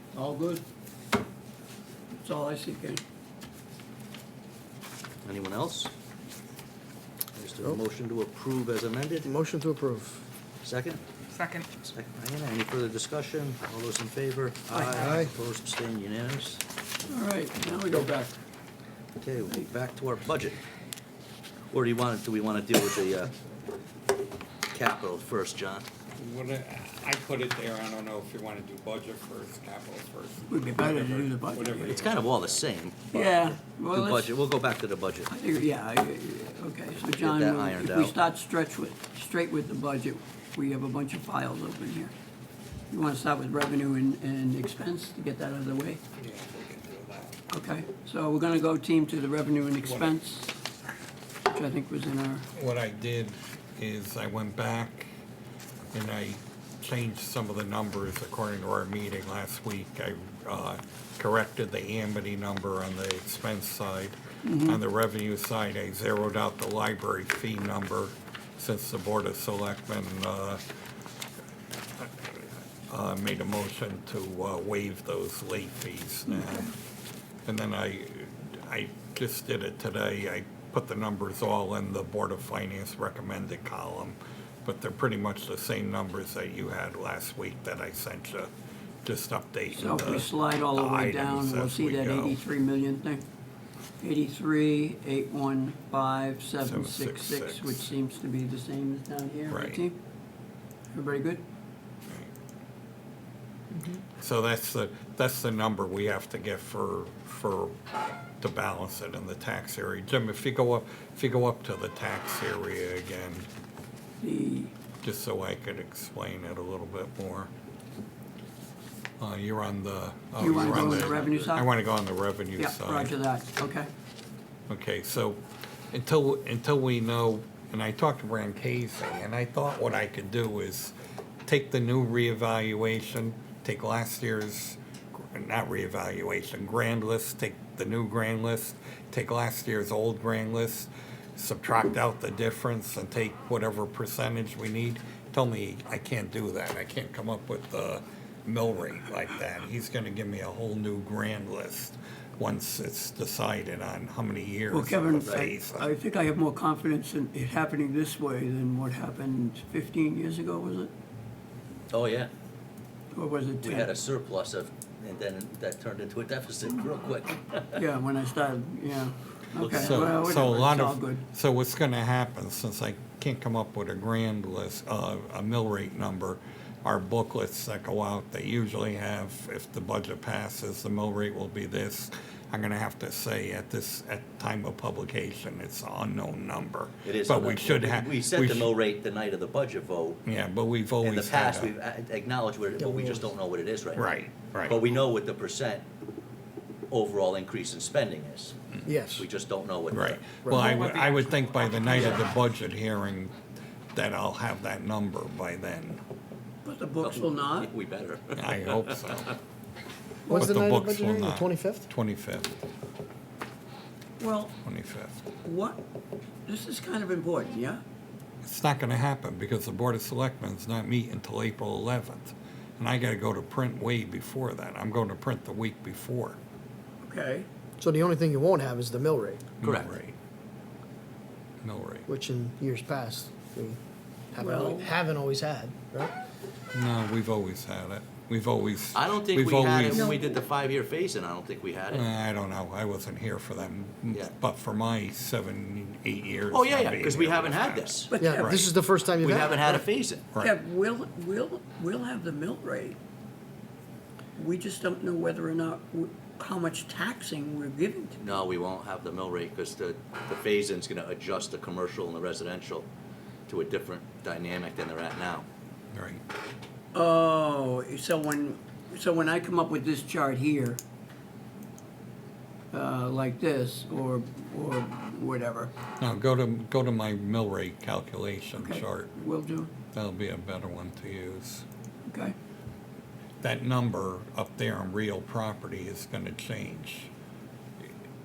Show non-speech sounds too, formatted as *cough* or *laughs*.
All good. That's all I see, Ken. Anyone else? Just a motion to approve as amended. Motion to approve. Second? Second. Second, Diana. Any further discussion? All those in favor? Aye. Opposed, abstained, unanimous. All right, now we go back. Okay, we'll be back to our budget. Or do you want, do we want to deal with the uh, capital first, John? What, I- I put it there, I don't know if you wanna do budget first, capital first. Would be better to whatever- do the budget. whatever you It's kind of all the same. Yeah, The well, let's, budget, we'll go back to the budget. I think- yeah, I- okay, so John, that we'll- ironed if we out. start stretch with, straight with the budget, we have a bunch of files open here. You want to start with revenue and, and expense to get that out of the way? want. Yeah, if we can do that. Okay, so we're gonna go team to the revenue and expense, which I think was in our, What I did is I went back and I changed some of the numbers according to our meeting last week. I uh, corrected the Amity number on the expense side. On the revenue side, I zeroed out the library fee number since the Board of Selectmen uh, uh, made a motion to uh, waive those late fees now. And then I, I just did it today. I put the numbers all in the Board of Finance recommended column, but they're pretty much the same numbers that you had last week that I sent you, just updating so if we the- slide all the way Uh, items down, we'll as see we that go. eighty-three million thing. Eighty-three, eight, one, five, seven, Seven, six, six, six, six. which seems to be the same as down here, right, Right. team? Everybody good? So that's the, that's the number we have to get for, for, to balance it in the tax area. Jim, if you go up, if you go up to the tax area again, The, just so I could explain it a little bit more. Uh, you're on the. oh, You wanna you're go on the revenue side? I want to go on the revenue yeah, side. roger that, okay. Okay, so until, until we know, and I talked to Brian Casey, and I thought what I could do is take the new reevaluation, take last year's, not reevaluation, grand list, take the new grand list, take last year's old grand list, subtract out the difference and take whatever percentage we need. Tell me I can't do that. I can't come up with the mill rate like that. He's gonna give me a whole new grand list once it's decided on how many years. Well, of Kevin, the I, phase. I think I have more confidence in it happening this way than what happened fifteen years ago, was it? Oh, yeah. Or was it ten? We had a surplus of, and then that turned into a deficit real quick. Yeah, when I started, yeah. Okay, well, So, so whatever, a lot it's all of, good. so what's gonna happen, since I can't come up with a grand list, uh, a mill rate number, our booklets that go out, they usually have, if the budget passes, the mill rate will be this. I'm gonna have to say at this, at time of publication, it's an unknown number. It is. But we should have. We set the mill rate. rate the night of the budget vote. Yeah, but we've In the always had past, a, we've a- acknowledged what it, but we just don't know what it is right now. Right, right. But we know what the percent overall increase in spending is. Yes. We just don't know what. the- Mm. right. Well, I, Well, would- what the I would think by the night of the budget hearing, that I'll have that number by then. But the books will not. *laughs* We better. I hope so. *laughs* When's But the night of books budget will hearing? The not. twenty-fifth? 25th, Well, 25th. what, this is kind of important, yeah? It's not gonna happen because the Board of Selectmen's not meet until April 11th. And I gotta go to print way before that. I'm going to print the week before. Okay, So the only thing you won't have is the mill rate, mill Correct. rate. Mill rate. which in years past, we haven't, Well- al- haven't always had, right? No, we've always had it. We've always. I don't think we've we had it always- when we did the five-year phase-in, I don't think we had Uh, it. I don't know. I wasn't here for them. Yeah. But for my seven, eight years. Oh, yeah, I've yeah, been because we here, haven't we've had this. but Yeah, Kev, this is the first time you've We had. it, haven't had a right? phase-in. Right. Kev, we'll, we'll, we'll have the mill rate. We just don't know whether or not, w- how much taxing we're giving to. No, we won't have the mill rate because the, the phase-in's gonna adjust the commercial and the residential to a different dynamic than they're at now. Right. Oh, so when, so when I come up with this chart here, uh, like this, or, or whatever, Now, go to, go to my mill rate calculation okay, chart. will do, That'll be a better one to use. okay? that number up there on real property is gonna change.